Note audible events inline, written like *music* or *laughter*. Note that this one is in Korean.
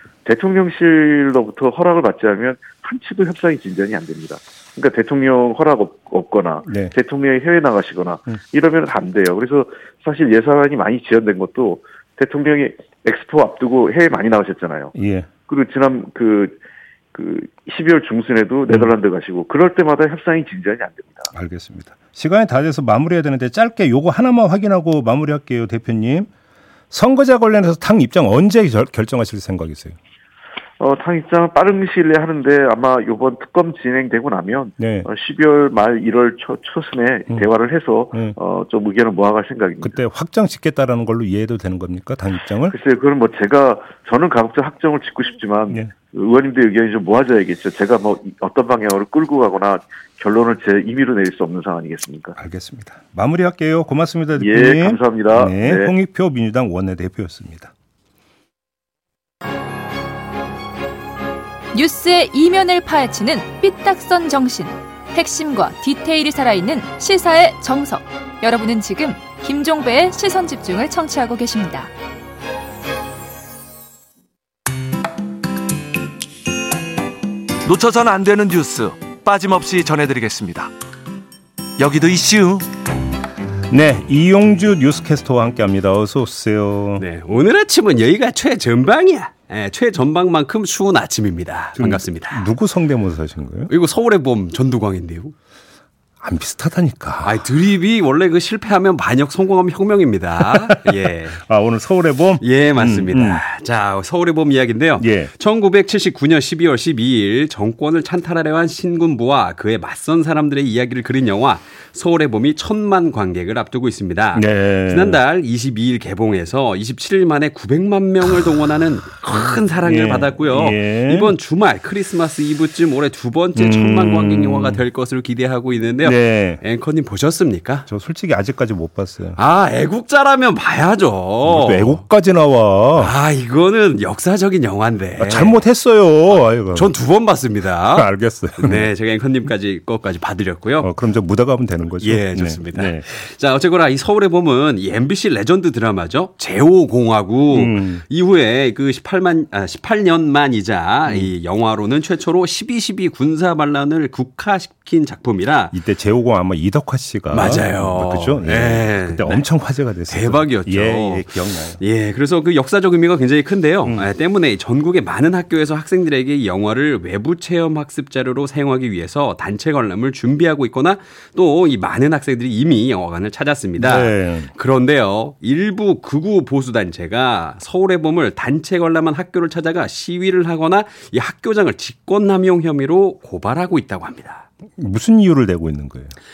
대통령실로부터 허락을 받지 않으면 한치도 협상이 진전이 안 됩니다. 그러니까 대통령 허락 없 거나 네. 대통령이 해외 나가시거나 음. 이러면 안 돼요. 그래서 사실 예산이 많이 지연된 것도 대통령이 엑스포 앞두고 해외 많이 나가셨잖아요. 예. 그리고 지난 그, 그 12월 중순에도 네덜란드 음. 가시고 그럴 때마다 협상이 진전이 안 됩니다. 알겠습니다. 시간이 다 돼서 마무리해야 되는데 짧게 요거 하나만 확인하고 마무리할게요, 대표님. 선거제 관련해서 당 입장 언제 결 정하실 생각이세요? 어, 당 입장은 빠른 시일 내에 하는데 아마 이번 특검 진행되고 나면 네. 어, 12월 말 1월 초, 초순에 음. 대화를 해서 음. 어, 좀 의견을 모아갈 생각입니다. 그때 확정 짓겠다라는 걸로 이해도 되는 겁니까? 당 입장을? 글쎄요. 그건 뭐 제가 저는 가급적 확정을 짓고 싶지만 네. 의원님들 의견이 좀 모아져야겠죠. 제가 뭐 어떤 방향으로 끌고 가거나 결론을 제 임의로 내릴 수 없는 상황 아니겠습니까? 알겠습니다. 마무리할게요. 고맙습니다. 대표님. 예, 감사합니다. 네, 네. 홍익표 민주당 원내대표였습니다. 뉴스의 이면을 파헤치는 삐딱선 정신. 핵심과 디테일이 살아있는 시사의 정석. 여러분은 지금 김종배의 시선 집중을 청취하고 계십니다. 놓쳐선 안 되는 뉴스 빠짐없이 전해드리겠습니다. 여기도 이슈. 네, 이용주 뉴스캐스터와 함께합니다. 어서 오세요. 네, 오늘 아침은 여기가 최전방이야. 네, 최전방만큼 추운 아침입니다. 반갑습니다. 누구 성대모사 하신 거예요? 이거 서울의 봄 전두광인데요. 안 비슷하다니까. 아, 드립이 원래 그 실패하면 반역, 성공하면 혁명입니다. *laughs* 예. 아, 오늘 서울의 봄? 예, 맞습니다. 음, 음. 자, 서울의 봄 이야기인데요. 예. 1979년 12월 12일 정권을 찬탈하려 한 신군부와 그의 맞선 사람들의 이야기를 그린 영화 서울의 봄이 천만 관객을 앞두고 있습니다. 네. 지난달 22일 개봉해서 27일 만에 900만 명을 동원하는 큰 사랑을 예. 받았고요. 예. 이번 주말 크리스마스 이브쯤 올해 두 번째 천만 관객 영화가 될 것으로 기대하고 있는데요. 네. 앵커님 보셨습니까? 저 솔직히 아직까지 못 봤어요. 아, 애국자라면 봐야죠. 애국까지 나와. 아, 이거는 역사적인 영화인데. 아, 잘못했어요. 아, 전두 번 봤습니다. *laughs* 알겠어요. 네, 제가 앵커님까지 것까지 봐드렸고요. 어, 그럼 저 묻어가면 되는 거죠. 예, 네. 좋습니다. 네. 네. 자, 어쨌거나 이 서울에 보면 이 MBC 레전드 드라마죠. 제오공화국 음. 이후에 그 18만 아, 18년 만이자 음. 이 영화로는 최초로 12.12 군사 반란을 국화시킨 작품이라 이때 제오공 아마 이덕화 씨가 맞아요. 그죠? 네. 네. 그때 엄청 화제가 됐어요. 대박이었죠. 예, 예, 기억나요. 예, 그래서 그 역사적 의미가 굉장히 큰데요. 음. 아, 때문에 전국의 많은 학교에서 학생들에게 이 영화를 외부 체험 학습 자료로 사용하기 위해서 단체 관람을 준비하고 있거나 또 이 많은 학생들이 이미 영화관을 찾았습니다. 네. 그런데요, 일부 극우 보수 단체가 서울의 봄을 단체 관람한 학교를 찾아가 시위를 하거나 이 학교장을 직권남용 혐의로 고발하고 있다고 합니다. 무슨 이유를 대고 있는 거예요?